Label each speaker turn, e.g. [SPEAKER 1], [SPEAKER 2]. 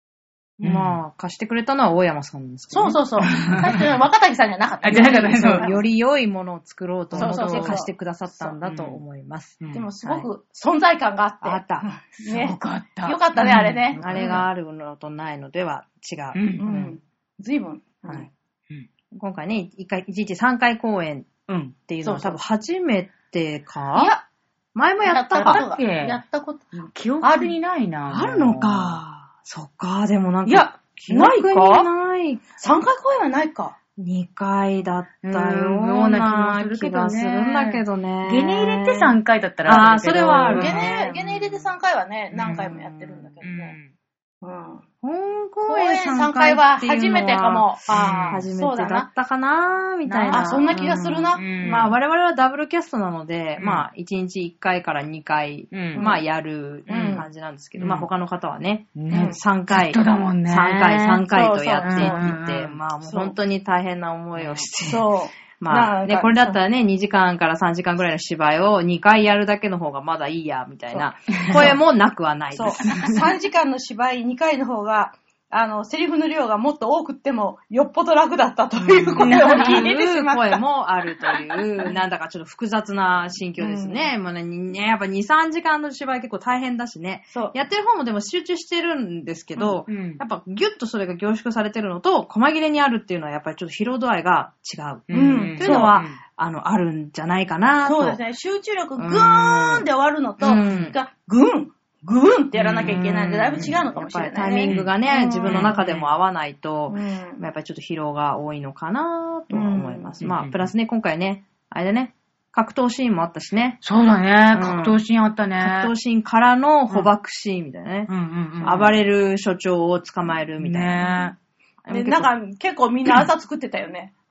[SPEAKER 1] うん
[SPEAKER 2] まあ、貸してくれたのは大山さんです
[SPEAKER 3] う。
[SPEAKER 2] けど
[SPEAKER 3] そ
[SPEAKER 2] ね
[SPEAKER 3] うそうそう。だって若竹さんじゃなかった、
[SPEAKER 1] あじゃなかったねそう
[SPEAKER 2] より良いものを作ろうと思
[SPEAKER 3] そう
[SPEAKER 2] っ
[SPEAKER 3] そう
[SPEAKER 2] て
[SPEAKER 3] そう
[SPEAKER 2] 貸してくださったんだと思います。
[SPEAKER 1] ー
[SPEAKER 3] でもすごく存在感があって。
[SPEAKER 2] あった。
[SPEAKER 3] ね
[SPEAKER 1] よかった。
[SPEAKER 3] よかったね、あれね。
[SPEAKER 2] あれがあるのとないのでは違
[SPEAKER 1] う。
[SPEAKER 2] う。
[SPEAKER 3] うんん。ずいぶん。
[SPEAKER 2] は
[SPEAKER 3] うん
[SPEAKER 2] い今回ね、一回、一日3回公演
[SPEAKER 1] うん。
[SPEAKER 2] っていうのは
[SPEAKER 3] そう
[SPEAKER 2] 多
[SPEAKER 3] そう
[SPEAKER 2] 分初めて
[SPEAKER 3] い
[SPEAKER 2] か
[SPEAKER 3] や、
[SPEAKER 2] 前もやったか
[SPEAKER 3] やったこと
[SPEAKER 1] いえ
[SPEAKER 3] やったこと。
[SPEAKER 1] 記憶にないな。
[SPEAKER 2] あるの。か。そっか、でもなんか。
[SPEAKER 3] いや、
[SPEAKER 2] 記憶
[SPEAKER 3] ない
[SPEAKER 2] に
[SPEAKER 3] か
[SPEAKER 2] ない。
[SPEAKER 3] 三回公演はないか。
[SPEAKER 2] 2回だった
[SPEAKER 1] うん
[SPEAKER 2] よ
[SPEAKER 1] よ
[SPEAKER 2] う
[SPEAKER 1] う
[SPEAKER 2] な
[SPEAKER 1] な
[SPEAKER 2] 気
[SPEAKER 1] 気
[SPEAKER 2] が
[SPEAKER 1] が
[SPEAKER 2] す
[SPEAKER 1] す
[SPEAKER 2] る
[SPEAKER 1] る
[SPEAKER 2] ん
[SPEAKER 1] んだ
[SPEAKER 2] だけ
[SPEAKER 1] け
[SPEAKER 2] どね。
[SPEAKER 1] ゲネ入れって3回だったら
[SPEAKER 2] あー
[SPEAKER 1] るけど
[SPEAKER 2] それはある
[SPEAKER 3] ゲネ
[SPEAKER 2] ね、
[SPEAKER 3] ゲネ入れで3回はね、何回もやってるんだけどね。うん。
[SPEAKER 2] 本
[SPEAKER 3] 公
[SPEAKER 2] 公演
[SPEAKER 3] 演
[SPEAKER 2] 3回
[SPEAKER 3] 3回
[SPEAKER 2] は
[SPEAKER 3] は
[SPEAKER 2] 初
[SPEAKER 3] 初
[SPEAKER 2] め
[SPEAKER 3] め
[SPEAKER 2] て
[SPEAKER 3] て
[SPEAKER 2] か
[SPEAKER 3] か
[SPEAKER 2] も。
[SPEAKER 3] も。
[SPEAKER 1] うん
[SPEAKER 3] ああ、
[SPEAKER 2] 初め
[SPEAKER 3] そう
[SPEAKER 2] て
[SPEAKER 3] だ
[SPEAKER 2] だ
[SPEAKER 3] な
[SPEAKER 2] っ。たかなみたいな。
[SPEAKER 3] あ、そんな気がするな。
[SPEAKER 2] う
[SPEAKER 3] うんん。
[SPEAKER 2] まあ我々はダブルキャストなので、
[SPEAKER 1] うん
[SPEAKER 2] まあ1日1回から2回、
[SPEAKER 1] うん
[SPEAKER 2] まあやる
[SPEAKER 3] うん
[SPEAKER 2] 感じなんですけど、
[SPEAKER 1] うん
[SPEAKER 2] まあ他の方はね、
[SPEAKER 1] ね
[SPEAKER 2] 3回、
[SPEAKER 1] ずっとだもんね
[SPEAKER 2] 3回、3回とやってい
[SPEAKER 1] そうそう
[SPEAKER 2] て、
[SPEAKER 1] うん
[SPEAKER 2] まあもう本当に大変な思いをして、
[SPEAKER 3] そう。
[SPEAKER 2] ま
[SPEAKER 3] な
[SPEAKER 2] あ、
[SPEAKER 3] んか
[SPEAKER 2] ね、これだったらね、2時間から3時間ぐらいの芝居を2回やるだけの方がまだいいや、みたいな声もなくはない
[SPEAKER 3] そう。
[SPEAKER 2] です。
[SPEAKER 3] 3時間の芝居2回の方が、あの、セリフの量がもっと多くっても、よっぽど楽だったという声を聞いてしまっ
[SPEAKER 2] 声
[SPEAKER 3] た。
[SPEAKER 2] もあるという、なんだかちょっと複雑な心境ですね。もうねねやっぱ2、3時間の芝居結構大変だしね。
[SPEAKER 3] そう。
[SPEAKER 2] やってる方もでも集中してるんですけど、
[SPEAKER 1] うんうん
[SPEAKER 2] やっぱギュッとそれが凝縮されてるのと、細切れにあるっていうのはやっぱりちょっと疲労度合いが違う。
[SPEAKER 1] う
[SPEAKER 3] うん
[SPEAKER 1] ん。
[SPEAKER 2] というのは、
[SPEAKER 1] ん
[SPEAKER 2] あの、あるんじゃないかなと。
[SPEAKER 3] そうですね。集中力、ぐーんで終わるのと、
[SPEAKER 2] うん
[SPEAKER 3] が、ぐん、ぐーんってやらなきゃいけないんで、だいぶ違うのかもしれ
[SPEAKER 2] やっぱ
[SPEAKER 3] ない
[SPEAKER 2] りタイミ
[SPEAKER 3] ね。
[SPEAKER 2] ングがね、
[SPEAKER 3] うん
[SPEAKER 2] 自分の中でも合わないと、
[SPEAKER 3] うん
[SPEAKER 2] まあやっぱりちょっと疲労が多いのかなとは思います。
[SPEAKER 1] うん
[SPEAKER 2] まあ、プラスね、今回ね、あれだね、格闘シーンもあったしね、
[SPEAKER 1] そうだね。
[SPEAKER 2] うん
[SPEAKER 1] 格闘シーンあったね。
[SPEAKER 2] 格闘シーンからの捕獲シーンみたいなね
[SPEAKER 1] う、んうんうん。
[SPEAKER 2] 暴れる所長を捕まえるみたいな。
[SPEAKER 1] ね
[SPEAKER 2] あれ
[SPEAKER 3] で、
[SPEAKER 2] も結構
[SPEAKER 3] なんか、結構みんな朝作ってたよね。